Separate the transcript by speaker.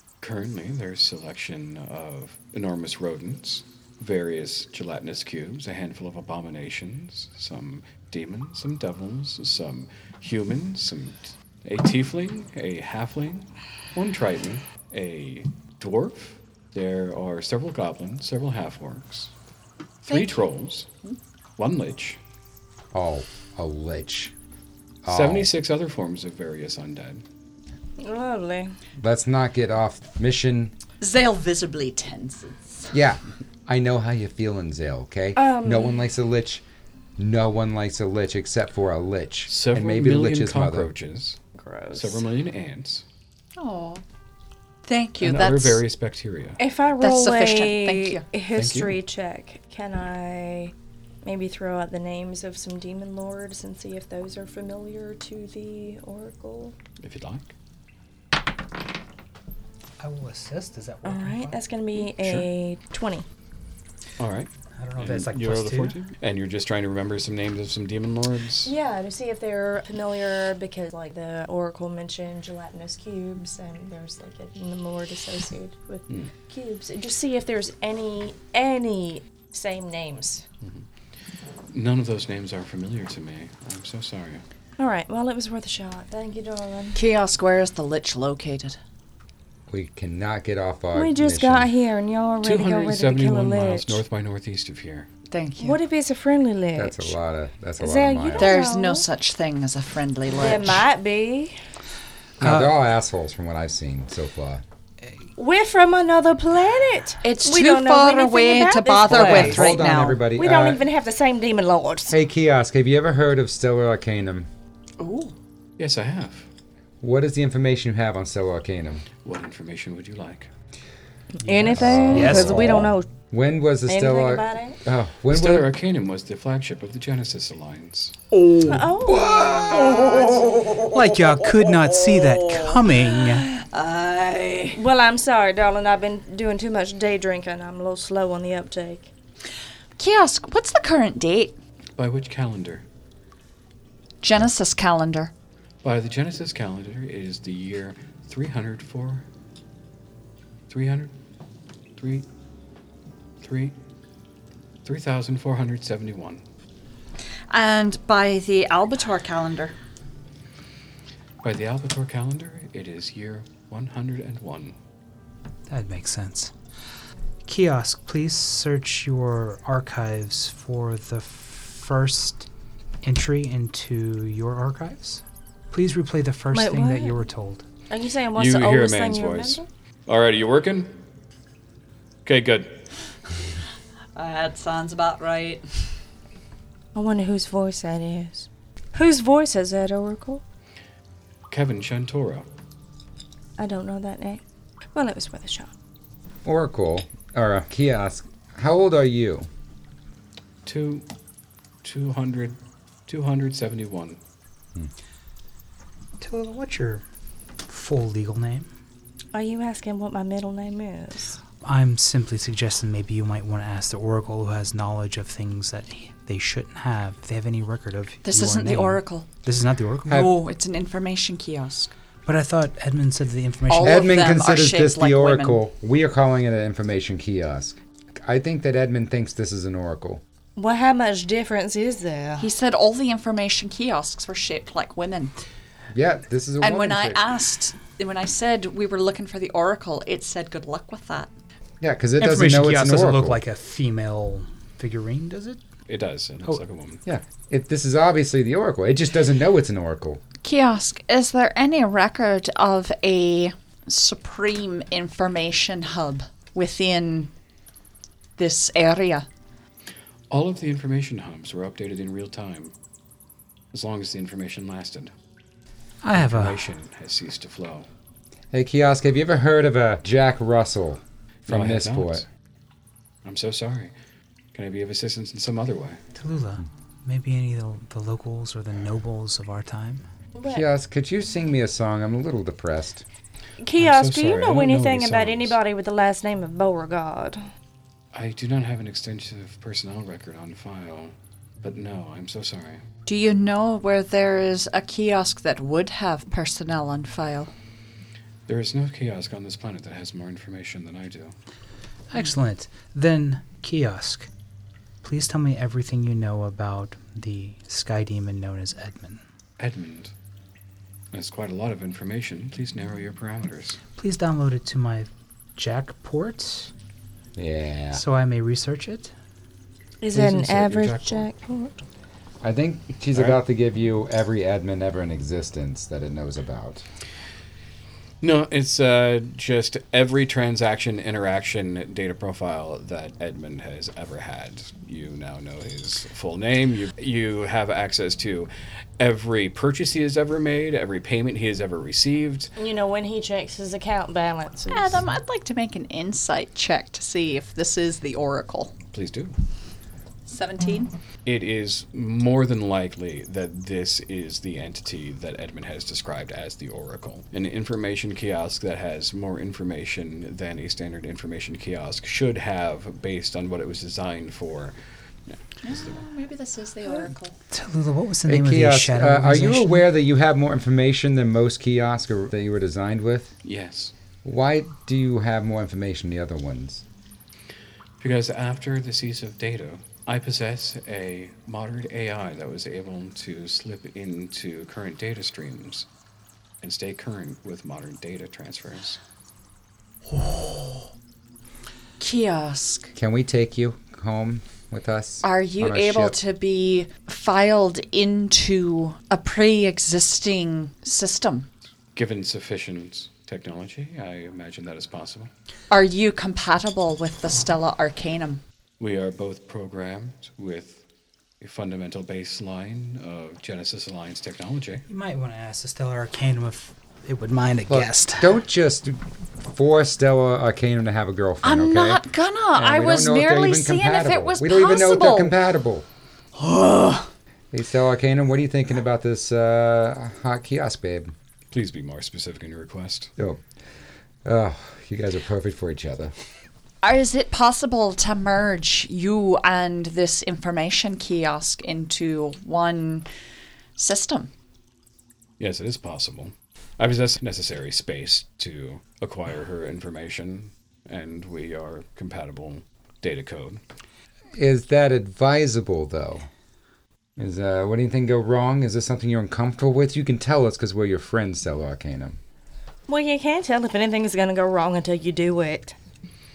Speaker 1: Currently, there's selection of enormous rodents, various gelatinous cubes, a handful of abominations, some demons, some devils, some humans, some a tiefling, a halfling, one triton, a dwarf. There are several goblins, several half orcs, three
Speaker 2: Thank you.
Speaker 1: trolls, one lich,
Speaker 3: Oh, a lich. Oh,
Speaker 1: 76 other forms of various undead.
Speaker 4: Lovely.
Speaker 3: Let's not get off mission.
Speaker 2: Zale visibly tenses.
Speaker 3: Yeah, I know how you're feeling, Zale, okay?
Speaker 4: Um,
Speaker 3: no one likes a lich. No one likes a lich except for a lich.
Speaker 1: Several million cockroaches,
Speaker 4: Gross.
Speaker 1: several million ants,
Speaker 2: Oh. Thank you.
Speaker 1: and
Speaker 2: that's
Speaker 1: other various bacteria.
Speaker 4: If I roll
Speaker 2: sufficient.
Speaker 4: a
Speaker 2: Thank you.
Speaker 4: history check, can I maybe throw out the names of some demon lords and see if those are familiar to the oracle?
Speaker 1: if you'd like.
Speaker 5: I will assist. Does that
Speaker 4: All
Speaker 5: work?
Speaker 4: right, that's going to be a 20.
Speaker 1: All right.
Speaker 5: I don't know if that's like
Speaker 1: you're
Speaker 5: plus
Speaker 1: the
Speaker 5: two.
Speaker 1: 14? And you're just trying to remember some names of some demon lords.
Speaker 4: Yeah, to see if they're familiar because, like, the oracle mentioned gelatinous cubes, and there's like a demon lord associated with
Speaker 3: Hmm.
Speaker 4: cubes. And just see if there's any any same names.
Speaker 1: None of those names are familiar to me. I'm so sorry.
Speaker 4: All right, well, it was worth a shot. Thank you, darling.
Speaker 2: Kiosk, where is the lich located?
Speaker 3: We cannot get off our
Speaker 4: We just
Speaker 3: mission.
Speaker 4: got here, and y'all ready to go ready to kill a
Speaker 1: 271 miles
Speaker 4: lich.
Speaker 1: north by northeast of here.
Speaker 2: Thank you.
Speaker 4: What if it's a friendly lich?
Speaker 3: That's a lot of that's a lot
Speaker 4: Zale, you
Speaker 3: of miles.
Speaker 4: don't-
Speaker 2: There's
Speaker 4: No.
Speaker 2: no such thing as a friendly
Speaker 4: There
Speaker 2: lich.
Speaker 4: might be.
Speaker 3: No,
Speaker 1: Uh,
Speaker 3: they're all assholes from what I've seen so far.
Speaker 4: We're from another planet.
Speaker 2: It's
Speaker 4: We
Speaker 2: too
Speaker 4: don't know
Speaker 2: far
Speaker 4: anything
Speaker 2: away
Speaker 4: about
Speaker 2: to
Speaker 4: this
Speaker 2: bother
Speaker 4: place.
Speaker 2: with right
Speaker 3: Hold on,
Speaker 2: now.
Speaker 3: everybody.
Speaker 4: We don't
Speaker 3: Uh,
Speaker 4: even have the same demon lords.
Speaker 3: Hey, kiosk, have you ever heard of Stellar Arcanum?
Speaker 2: Ooh.
Speaker 1: Yes, I have.
Speaker 3: What is the information you have on Stellar Arcanum?
Speaker 1: What information would you like?
Speaker 4: Anything?
Speaker 5: Yes.
Speaker 4: Because we don't know
Speaker 3: When was the
Speaker 4: Anything
Speaker 3: Stellar?
Speaker 4: about it?
Speaker 3: Oh, when was
Speaker 1: Stellar Arcanum was the flagship of the Genesis Alliance.
Speaker 5: Like y'all could not see that coming.
Speaker 4: Well, I'm sorry, darling. I've been doing too much day drinking. I'm a little slow on the uptake.
Speaker 2: Kiosk, what's the current date?
Speaker 1: By which calendar?
Speaker 2: Genesis calendar.
Speaker 1: By the Genesis calendar, it is the year 304. 300? 3? 3? 3471.
Speaker 2: And by the Albator calendar.
Speaker 1: By the Albator calendar, it is year 101.
Speaker 5: That makes sense. Kiosk, please search your archives for the first entry into your archives. Please replay the first
Speaker 4: Wait,
Speaker 5: thing that
Speaker 4: what?
Speaker 5: you were told.
Speaker 4: Are you saying what's
Speaker 1: you
Speaker 4: the
Speaker 1: hear a
Speaker 4: oldest
Speaker 1: man's
Speaker 4: thing you
Speaker 1: voice.
Speaker 4: remember?
Speaker 1: All right, are you working? Okay, good.
Speaker 2: That sounds about right.
Speaker 4: I wonder whose voice that is. Whose voice is that, Oracle?
Speaker 1: Kevin Shantoro.
Speaker 4: I don't know that name. Well, it was worth a shot.
Speaker 3: Oracle or uh, kiosk? How old are you?
Speaker 1: Two, 200, 271.
Speaker 5: Talila, what's your full legal name?
Speaker 4: Are you asking what my middle name is?
Speaker 5: I'm simply suggesting maybe you might want to ask the Oracle who has knowledge of things that he- they shouldn't have. If they have any record of
Speaker 2: This
Speaker 5: your
Speaker 2: isn't the
Speaker 5: name.
Speaker 2: Oracle.
Speaker 5: This is not the Oracle.
Speaker 3: Have-
Speaker 2: No, it's an information kiosk.
Speaker 5: But I thought Edmund said the information.
Speaker 2: All- of
Speaker 3: Edmund
Speaker 2: them are
Speaker 3: considers
Speaker 2: shaped
Speaker 3: this the
Speaker 2: like women.
Speaker 3: oracle. We are calling it an information kiosk. I think that Edmund thinks this is an oracle.
Speaker 4: Well, how much difference is there?
Speaker 2: He said all the information kiosks were shaped like women.
Speaker 3: Yeah, this is a
Speaker 2: And
Speaker 3: woman
Speaker 2: when I
Speaker 3: thing.
Speaker 2: asked, when I said we were looking for the Oracle, it said good luck with that.
Speaker 3: Yeah, because it doesn't
Speaker 5: Information
Speaker 3: know it's
Speaker 5: kiosk
Speaker 3: an
Speaker 5: doesn't
Speaker 3: oracle.
Speaker 5: look like a female figurine, does it?
Speaker 1: It does, and it's
Speaker 3: Oh.
Speaker 1: like a woman.
Speaker 3: yeah, it, this is obviously the oracle. It just doesn't know it's an oracle.
Speaker 2: Kiosk, is there any record of a supreme information hub within this area?
Speaker 1: All of the information hubs were updated in real time, as long as the information lasted.
Speaker 5: I have
Speaker 3: Ah.
Speaker 5: a.
Speaker 1: Information has ceased to flow.
Speaker 3: Hey, Kiosk, have you ever heard of a Jack Russell
Speaker 1: No,
Speaker 3: from
Speaker 1: I have
Speaker 3: this
Speaker 1: not.
Speaker 3: port?
Speaker 1: I'm so sorry. Can I be of assistance in some other way?
Speaker 5: Tallulah. Maybe any of the, the locals or the nobles of our time.
Speaker 4: But
Speaker 3: Kiosk, could you sing me a song? I'm a little depressed.
Speaker 4: Kiosk, do you
Speaker 1: sorry, I don't
Speaker 4: know
Speaker 1: know any
Speaker 4: anything about
Speaker 1: songs.
Speaker 4: anybody with the last name of Beauregard?
Speaker 1: I do not have an extensive personnel record on file, but no, I'm so sorry.
Speaker 2: Do you know where there is a kiosk that would have personnel on file?
Speaker 1: There is no kiosk on this planet that has more information than I do.
Speaker 5: Excellent. Then, Kiosk, please tell me everything you know about the sky demon known as Edmund.
Speaker 1: Edmund. That's quite a lot of information. Please narrow your parameters.
Speaker 5: Please download it to my Jackport
Speaker 3: Yeah.
Speaker 5: so I may research it.
Speaker 4: Is
Speaker 1: Please
Speaker 4: it an
Speaker 1: insert your
Speaker 4: average
Speaker 1: jackpot.
Speaker 4: jackpot?
Speaker 3: I think she's
Speaker 1: All right.
Speaker 3: about to give you every admin ever in existence that it knows about.
Speaker 1: No, it's uh, just every transaction interaction data profile that Edmund has ever had. You now know his full name. You you have access to every purchase he has ever made, every payment he has ever received.
Speaker 4: You know, when he checks his account balances.
Speaker 2: Adam, I'd like to make an insight check to see if this is the Oracle.
Speaker 1: Please do.
Speaker 2: 17?
Speaker 1: It is more than likely that this is the entity that Edmund has described as the Oracle. An information kiosk that has more information than a standard information kiosk should have based on what it was designed for.
Speaker 2: Maybe this is the Oracle.
Speaker 5: Tallulah, what was the
Speaker 3: Hey,
Speaker 5: name of the
Speaker 3: Kiosk,
Speaker 5: shadow
Speaker 3: uh, are you
Speaker 5: organization?
Speaker 3: aware that you have more information than most kiosks or that you were designed with?
Speaker 1: Yes.
Speaker 3: Why do you have more information than the other ones?
Speaker 1: Because after the cease of data, I possess a modern AI that was able to slip into current data streams and stay current with modern data transfers.
Speaker 2: Kiosk.
Speaker 3: Can we take you home with us?
Speaker 2: Are you
Speaker 3: on our
Speaker 2: able
Speaker 3: ship?
Speaker 2: to be filed into a pre existing system?
Speaker 1: Given sufficient technology, I imagine that is possible.
Speaker 2: Are you compatible with the Stella Arcanum?
Speaker 1: We are both programmed with a fundamental baseline of Genesis Alliance technology.
Speaker 5: You might want to ask the Stellar Arcanum if it would mind a
Speaker 3: Look,
Speaker 5: guest.
Speaker 3: Don't just force Stella Arcanum to have a girlfriend,
Speaker 2: I'm
Speaker 3: okay?
Speaker 2: not gonna.
Speaker 3: And
Speaker 2: I
Speaker 3: we don't
Speaker 2: was
Speaker 3: know if they're
Speaker 2: merely
Speaker 3: even
Speaker 2: seeing if it
Speaker 3: compatible.
Speaker 2: was
Speaker 3: We don't
Speaker 2: possible.
Speaker 3: even know if they're compatible. hey, Stella Arcanum, what are you thinking about this uh, hot kiosk, babe?
Speaker 1: Please be more specific in your request.
Speaker 3: Oh. oh, you guys are perfect for each other.
Speaker 2: Or Is it possible to merge you and this information kiosk into one system?
Speaker 1: Yes, it is possible. I possess necessary space to acquire her information, and we are compatible data code.
Speaker 3: Is that advisable, though? Is uh, would anything go wrong? Is this something you're uncomfortable with? You can tell us because we're your friends, Stella Arcanum.
Speaker 4: Well, you can't tell if anything's going to go wrong until you do it.